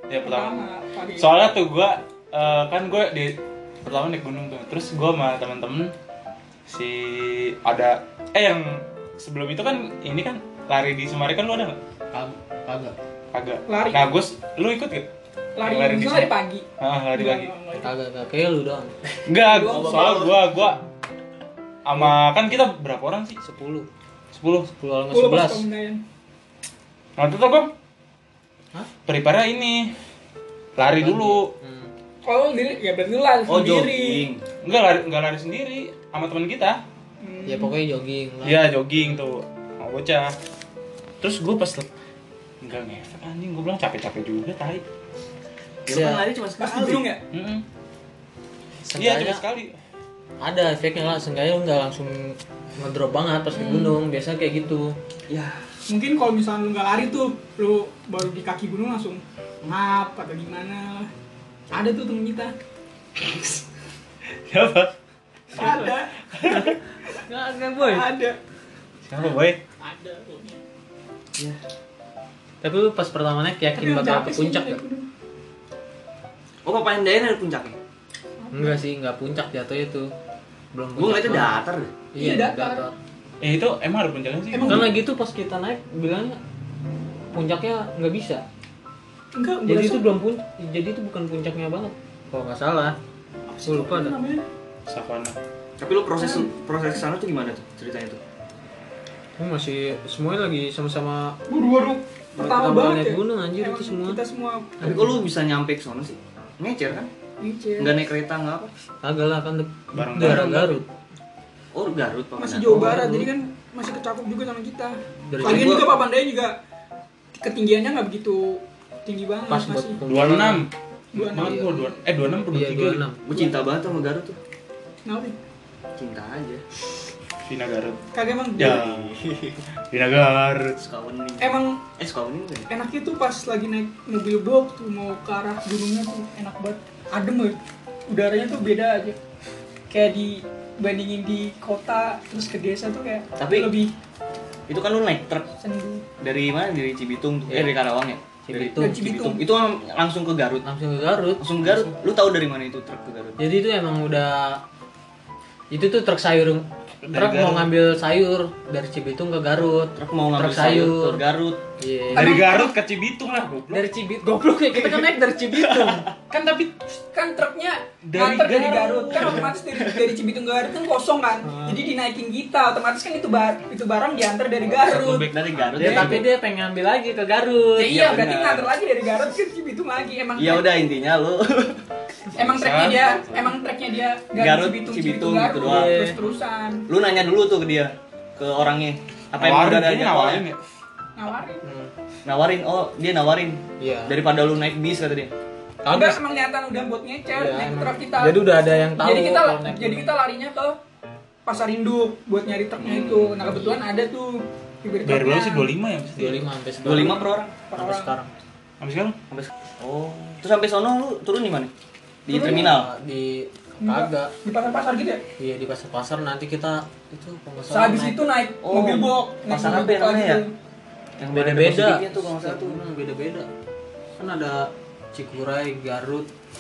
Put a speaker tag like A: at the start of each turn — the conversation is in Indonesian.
A: Ya pertama.
B: Pertama kali.
A: soalnya tuh gua eh, kan gue di pertama naik gunung tuh terus gua sama temen-temen si ada eh yang sebelum itu kan ini kan lari di Sumari kan lu ada nggak
C: kagak.
A: kagak
B: Lari.
A: nah gue lu ikut gak
B: Lari,
A: Lari di
B: misalnya
A: sini.
B: lari pagi
A: ah lari lagi
B: Lari.
C: Kagak kagak kayak lu doang.
A: enggak soalnya gua gua sama kan kita berapa orang sih
C: 10.
A: 10
C: 10 orang
B: Gua pas
C: 11.
B: Kepandian.
A: nah itu tuh gue
C: Hah?
A: prepare ini lari dulu
C: Hmm.
B: Oh, diri, ya berarti lu lari
D: Oh,
B: sendiri.
D: jogging.
A: enggak lari enggak lari sendiri sama teman kita
B: Hmm.
C: Ya pokoknya jogging lah.
A: Iya jogging tuh mau bocah. Terus gue pas lep- nggak ngefek anjing gue bilang capek-capek juga tai.
D: Ya, lu kan
C: Ya.
D: lari cuma
B: Pas di
D: sekali.
B: gunung ya?
A: Mm-mm. Iya
C: Seenggaknya
A: cuma sekali.
C: ada efeknya lah, seenggaknya lu nggak langsung ngedrop banget pas di gunung, biasanya kayak gitu.
D: Ya.
B: Mungkin kalau misalnya lu nggak lari tuh, lu baru di kaki gunung langsung ngap atau gimana. Ada tuh temen kita.
A: Siapa?
B: Ada,
C: Nggak, nggak
B: ada.
A: Siapa boy?
B: Ada. pokoknya.
C: Tapi lu pas pertama naik
B: Tapi
C: yakin
B: yang
C: bakal
B: capek
C: ke
B: sih
C: puncak
B: naik
C: gak?
B: gunung.
D: Oh, Papa Dayan ada puncaknya.
C: Enggak sih, enggak puncak jatuh itu. Belum
D: Gue ngeliatnya
C: banget.
D: datar deh.
C: Iya,
B: Iya, datar.
C: datar.
A: Eh itu emang ada puncaknya sih.
B: Emang-
C: Karena gitu pas kita naik bilangnya puncaknya nggak bisa.
B: Enggak,
C: Jadi itu belum puncak. Jadi itu bukan puncaknya banget. Kalau nggak salah. Aku lupa dah.
B: namanya.
A: Savana.
D: Tapi lu proses proses sana tuh gimana tuh ceritanya tuh?
C: Ini masih semuanya lagi sama-sama
B: Buru-buru. Pertama
C: pertama
B: banget
C: naik
B: ya.
C: gunung anjir
B: Emang
C: itu semua.
B: Kita semua
D: Tapi kok lu bisa nyampe ke sana sih? Ngecer kan?
B: Micer.
D: Nggak naik kereta nggak apa?
C: Kagak lah kan
A: Bareng
C: daerah
A: Garut.
C: Garut.
D: Oh Garut Oh, Papa
B: Masih
D: Dayan.
B: Jawa Barat, jadi kan masih kecakup juga sama kita.
C: Dari
B: Lagian
D: Jawa-
B: juga Papandayan juga ketinggiannya nggak begitu tinggi banget
C: Pas buat
B: masih.
A: Dua enam.
B: 26.
A: Banget gue dua. Eh dua enam
C: Iya, 26.
D: Gue cinta banget sama Garut tuh.
B: Kenapa?
D: Cinta aja.
A: Vina Garut.
B: Kagak emang
A: Ya. Vina Garut.
D: Sekawan ini.
B: emang
D: eh sekawan ini kan?
B: enaknya tuh pas lagi naik mobil box tuh mau ke arah gunungnya tuh enak banget adem ya udaranya tuh beda aja kayak dibandingin di kota terus ke desa tuh kayak
D: Tapi-
B: lebih
D: Itu kan lu naik truk
B: Sendu.
D: dari mana? Dari Cibitung tuh. Eh
C: Iya.
D: dari Karawang ya? Dari-
C: Cibitung.
D: dari Cibitung. Itu lang- langsung ke Garut.
C: langsung ke Garut
D: Langsung ke Garut. Lu tahu dari mana itu truk ke Garut?
C: jadi itu emang udah itu tuh truk sayur truk mau
A: Garut.
C: ngambil sayur dari Cibitung ke Garut
D: Truk mau ngambil
C: Truk
D: sayur,
C: sayur.
D: ke Garut.
C: iya
A: Dari Garut ke Cibitung lah goblok.
C: dari Cibit goblok ya kita kan naik dari Cibitung
A: Kan tapi
B: kan truknya
A: Dari
B: nganter dari
A: Garut.
B: Garut kan otomatis dari, dari Cibitung ke Garut kan kosong kan jadi dinaikin kita otomatis kan itu bar itu barang diantar dari
A: Satu
B: Garut
A: bag.
D: Dari Garut.
C: dia
D: ya.
C: tapi dia pengen ngambil lagi ke Garut
B: ya, iya
D: Iya,
B: berarti
D: benar.
B: nganter lagi dari Garut ke Cibitung lagi emang
D: Iya udah intinya lu
B: emang treknya dia emang treknya dia
D: Garut,
B: Garut, Cibitung,
D: Cibitung,
B: Cibitung,
D: gitu
B: Garut
D: doang.
B: terus terusan
D: lu nanya dulu tuh ke dia ke orangnya apa yang
A: nawarin,
D: udah ada
A: kayaknya nawarin
D: jadwalnya?
A: ya.
B: nawarin
C: Hmm,
D: nawarin oh dia nawarin
C: iya
D: daripada lu naik bis kata dia
B: Enggak,
C: Kagak.
B: emang niatan udah buat ngecer,
C: Iya,
B: naik
C: emang.
B: truk kita.
C: Jadi udah ada yang tahu
B: Jadi kita,
C: kalau naik
B: jadi
C: gunung.
B: kita larinya ke pasar induk buat nyari truknya itu.
C: Hmm.
B: Nah kebetulan ada tuh bibir
A: Bayar
B: truknya.
A: berapa sih? 25 ya mesti.
C: 25 sampai sekarang
D: 25 per orang
B: Per
C: sampai
B: orang.
C: sekarang
A: Habis sekarang?
D: sampai oh terus sampai sono lu turun di mana di
B: Turun.
D: terminal
C: Nah, di
B: Enggak,
C: kagak
B: Di pasar-pasar gitu ya.
C: iya di pasar pasar nanti kita itu kalau nggak salah
B: Sehabis
C: naik-
B: itu naik
D: Oh,
B: mobil box. naik
D: pasar
B: mobil
D: apa ya
B: box
D: namanya ya?
B: gitu.
D: yang
C: beda beda
D: positifnya tuh kalau nggak salah tuh
C: beda beda Hmm, kan ada Cikuray Garut